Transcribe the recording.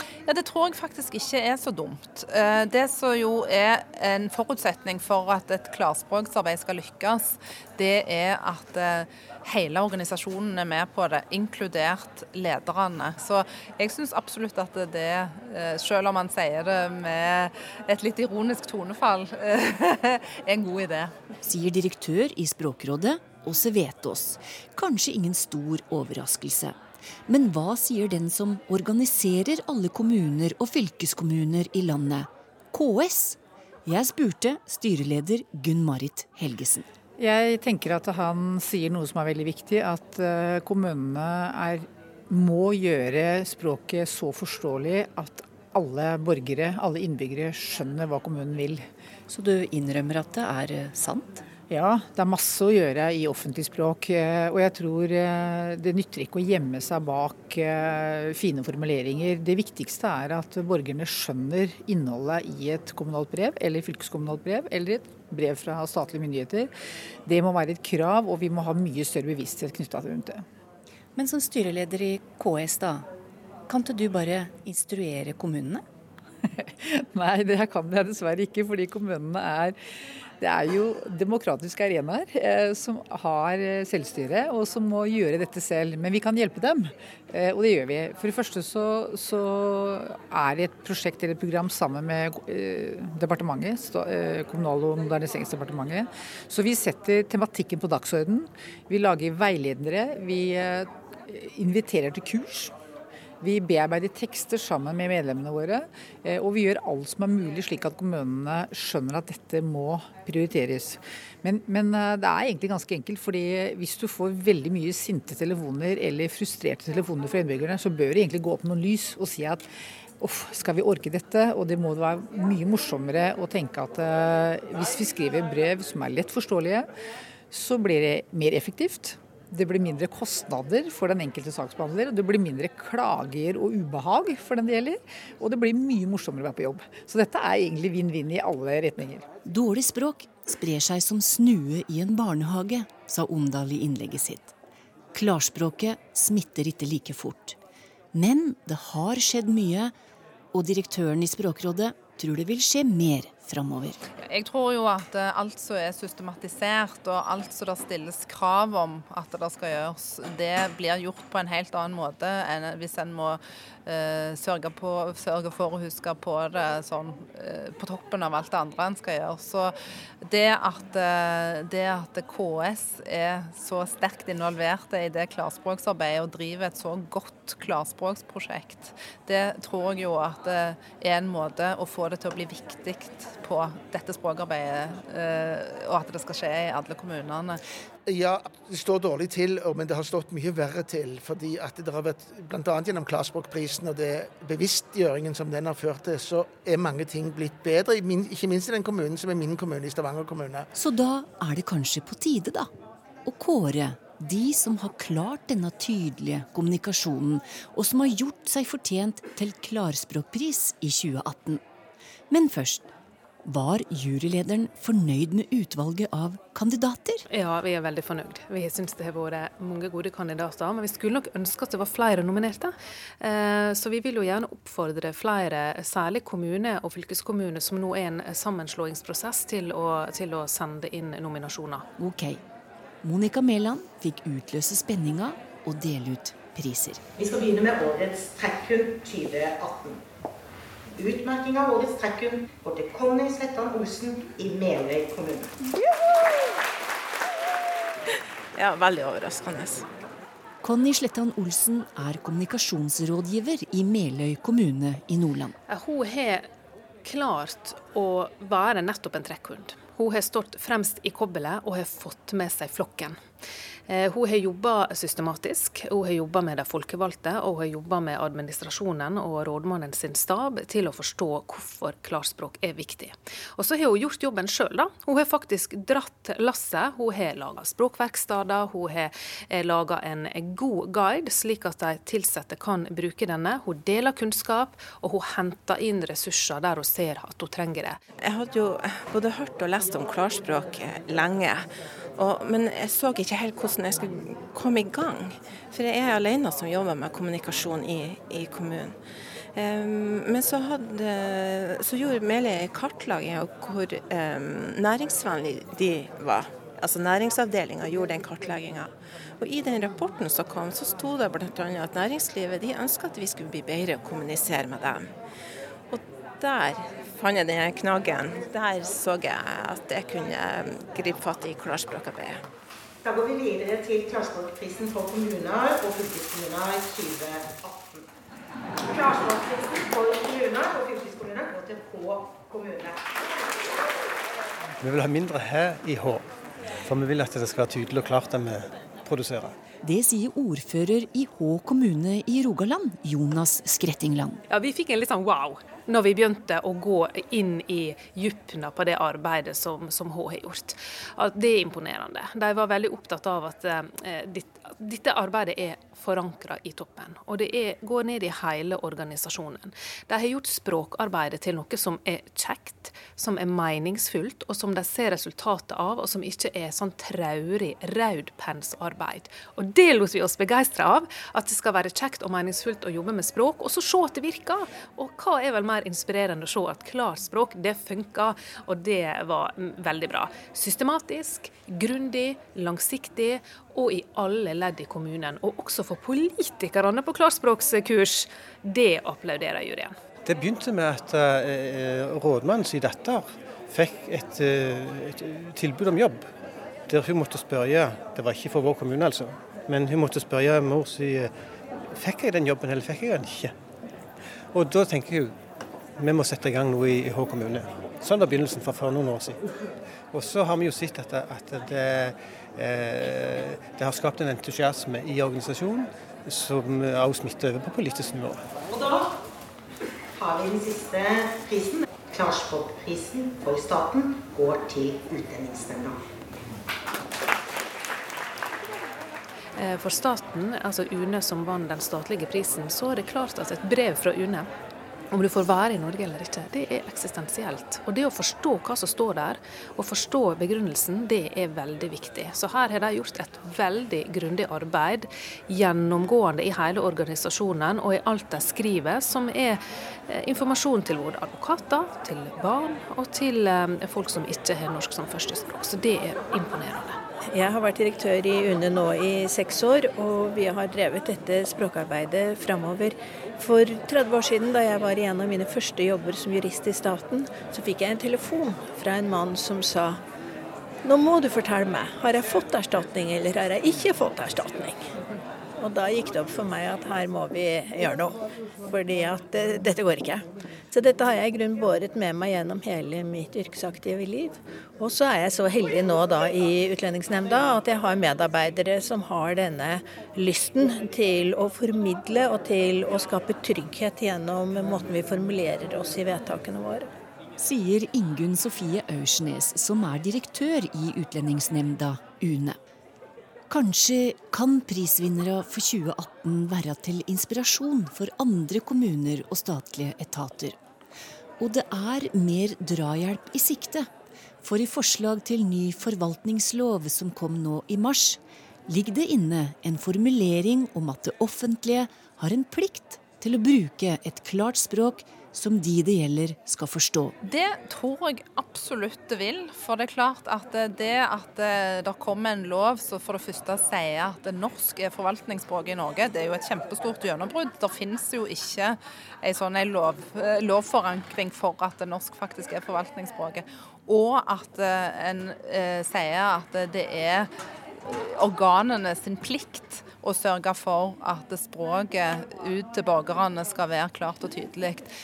Ja, Det tror jeg faktisk ikke er så dumt. Eh, det som jo er en forutsetning for at et klarspråksarbeid skal lykkes, det er at eh, hele organisasjonen er med på det, inkludert lederne. Så jeg syns absolutt at det, eh, selv om man sier det med et litt ironisk tonefall, er en god idé. Sier direktør i Språkrådet, Åse Sevetos. Kanskje ingen stor overraskelse. Men hva sier den som organiserer alle kommuner og fylkeskommuner i landet, KS? Jeg spurte styreleder Gunn-Marit Helgesen. Jeg tenker at han sier noe som er veldig viktig, at eh, kommunene er, må gjøre språket så forståelig at alle borgere, alle innbyggere, skjønner hva kommunen vil. Så du innrømmer at det er eh, sant? Ja, det er masse å gjøre i offentlig språk. Eh, og jeg tror eh, det nytter ikke å gjemme seg bak eh, fine formuleringer. Det viktigste er at borgerne skjønner innholdet i et kommunalt brev, eller fylkeskommunalt brev, eller et brev fra statlige myndigheter. Det må være et krav, og vi må ha mye større bevissthet knytta til det. Men som styreleder i KS, da. Kan ikke du bare instruere kommunene? Nei, det kan jeg dessverre ikke, fordi kommunene er det er jo demokratiske arenaer eh, som har eh, selvstyre, og som må gjøre dette selv. Men vi kan hjelpe dem, eh, og det gjør vi. For det første så, så er det et prosjekt eller et program sammen med departementet, Kommunal- og moderniseringsdepartementet. Så vi setter tematikken på dagsorden. Vi lager veiledere. Vi inviterer til kurs. Vi bearbeider tekster sammen med medlemmene våre, eh, og vi gjør alt som er mulig slik at kommunene skjønner at dette må prioriteres. Men, men, eh, det er egentlig ganske enkelt, fordi hvis du får veldig mye sinte telefoner eller frustrerte telefoner fra innbyggerne, så bør det egentlig gå opp noen lys og si at Uff, skal vi orke dette? Og det må være mye morsommere å tenke at uh, hvis vi skriver brev som er lett forståelige, så blir det mer effektivt. Det blir mindre kostnader for den enkelte saksbehandler, det blir mindre klager og ubehag for den det gjelder. Og det blir mye morsommere å være på jobb. Så dette er egentlig vinn-vinn i alle retninger. Dårlig språk sprer seg som snue i en barnehage, sa Omdal i innlegget sitt. Klarspråket smitter ikke like fort. Men det har skjedd mye, og direktøren i Språkrådet tror det vil skje mer framover. Jeg tror jo at eh, alt som er systematisert, og alt som det stilles krav om at det skal gjøres, det blir gjort på en helt annen måte enn hvis en må uh, sørge, på, sørge, for å huske på det sånn uh, på toppen av alt det andre en skal gjøre. Så det at, uh, det at KS er så sterkt involvert i det klarspråksarbeidet og driver et så godt klarspråksprosjekt, det tror jeg jo at det er en måte å få det til å bli viktig på dette språkarbeidet, og at det skal skje i alle kommunene. Ja, det står dårlig til, men det har stått mye verre til. fordi at det har vært, Bl.a. gjennom Klarspråkprisen og det bevisstgjøringen som den har ført til, så er mange ting blitt bedre. Ikke minst i den kommunen som er min kommune, i Stavanger kommune. Så da er det kanskje på tide, da, å kåre de som har klart denne tydelige kommunikasjonen, og som har gjort seg fortjent til Klarspråkpris i 2018. Men først. Var jurylederen fornøyd med utvalget av kandidater? Ja, vi er veldig fornøyd. Vi syns det har vært mange gode kandidater. Men vi skulle nok ønske at det var flere nominerte. Eh, så vi vil jo gjerne oppfordre flere, særlig kommuner og fylkeskommuner, som nå er en sammenslåingsprosess, til å, til å sende inn nominasjoner. Ok. Monica Mæland fikk utløse spenninga og dele ut priser. Vi skal begynne med årets trekkhund 2018. Utmerking av årets trekkhund går til Conny Slettan Olsen i Meløy kommune. Ja, veldig overraskende. Conny Slettan Olsen er kommunikasjonsrådgiver i Meløy kommune i Nordland. Hun har klart å være nettopp en trekkhund. Hun har stått fremst i kobbelet og har fått med seg flokken. Eh, hun har jobba systematisk. Hun har jobba med de folkevalgte, og hun har jobba med administrasjonen og rådmannen sin stab til å forstå hvorfor klarspråk er viktig. Og så har hun gjort jobben sjøl, da. Hun har faktisk dratt lasset. Hun har laga språkverksteder, hun har eh, laga en god guide, slik at de ansatte kan bruke denne. Hun deler kunnskap, og hun henter inn ressurser der hun ser at hun trenger det. Jeg hadde jo både hørt og lest om klarspråk lenge. Og, men jeg så ikke helt hvordan jeg skulle komme i gang. For jeg er alene som jobber med kommunikasjon i, i kommunen. Um, men så, hadde, så gjorde Meli en kartlegging av hvor um, næringsvennlig de var. Altså Næringsavdelinga gjorde den kartlegginga. Og I den rapporten som kom, så sto det bl.a. at næringslivet de ønska at vi skulle bli bedre å kommunisere med dem. Der fant jeg denne knaggen. Der så jeg at jeg kunne gripe fatt i klarspråkarbeidet. Da går vi videre til Klarspråkprisen for kommuner og fylkeskommuner 2018. Klarspråkprisen for kommuner og fylkeskommuner går til H kommune. Vi vil ha mindre hæ i H, for vi vil at det skal være tydelig og klart det vi produserer. Det sier ordfører i Hå kommune i Rogaland, Jonas Skrettingland. Ja, Vi fikk en litt sånn wow når vi begynte å gå inn i djupna på det arbeidet som, som Hå har gjort. Det er imponerende. De var veldig opptatt av at eh, ditt, dette arbeidet er forankra i toppen. Og det er, går ned i hele organisasjonen. De har gjort språkarbeidet til noe som er kjekt, som er meningsfullt, og som de ser resultatet av, og som ikke er sånn traurig raudpensarbeid. Og det lot vi oss begeistre av. At det skal være kjekt og meningsfullt å jobbe med språk, og så se at det virker. Og hva er vel mer inspirerende å se at klart språk, det funker, og det var veldig bra. Systematisk, grundig, langsiktig og i alle ledd i kommunen. Og også for politikerne på klarspråkskurs. Det applauderer juryen. Det begynte med at uh, rådmannen sin datter fikk et, uh, et, tilbud om jobb. Der hun måtte spørre Det var ikke for vår kommune, altså. Men hun måtte spørre mor si Fikk jeg den jobben, eller fikk jeg den ikke? Og da tenker hun vi må sette i gang noe i, i Hå kommune. Sånn var begynnelsen for, for noen år siden. Og så har vi jo sett at, at det Eh, det har skapt en entusiasme i organisasjonen som også smitter over på politisk nivå. Og da har vi den siste prisen. Klarspråkprisen for staten går til Utlendingsnemnda. Eh, for staten, altså UNE som vant den statlige prisen, så er det klart at et brev fra UNE om du får være i Norge eller ikke, det er eksistensielt. Og det å forstå hva som står der, og forstå begrunnelsen, det er veldig viktig. Så her har de gjort et veldig grundig arbeid, gjennomgående i hele organisasjonen og i alt de skriver, som er eh, informasjon til våre advokater, til barn og til eh, folk som ikke har norsk som førstespråk. Så det er imponerende. Jeg har vært direktør i UNE nå i seks år, og vi har drevet dette språkarbeidet framover. For 30 år siden, da jeg var i en av mine første jobber som jurist i staten, så fikk jeg en telefon fra en mann som sa nå må du fortelle meg, har jeg fått erstatning eller har jeg ikke fått erstatning? Og da gikk det opp for meg at her må vi gjøre noe, fordi at dette går ikke. Så dette har jeg i grunnen båret med meg gjennom hele mitt yrkesaktive liv. Og så er jeg så heldig nå da i Utlendingsnemnda at jeg har medarbeidere som har denne lysten til å formidle og til å skape trygghet gjennom måten vi formulerer oss i vedtakene våre. Sier Ingunn Sofie Aursnes, som er direktør i Utlendingsnemnda, UNE. Kanskje kan prisvinnere for 2018 være til inspirasjon for andre kommuner og statlige etater. Og det er mer drahjelp i sikte. For i forslag til ny forvaltningslov som kom nå i mars, ligger det inne en formulering om at det offentlige har en plikt til å bruke et klart språk som de det gjelder skal forstå. Det tror jeg absolutt det vil. For det er klart at det at det kommer en lov som for det første sier at norsk er forvaltningsspråket i Norge, det er jo et kjempestort gjennombrudd. Det finnes jo ikke en sånn lov, lovforankring for at norsk faktisk er forvaltningsspråket. Og at en eh, sier at det er organene sin plikt å sørge for at språket ut til borgerne skal være klart og tydelig.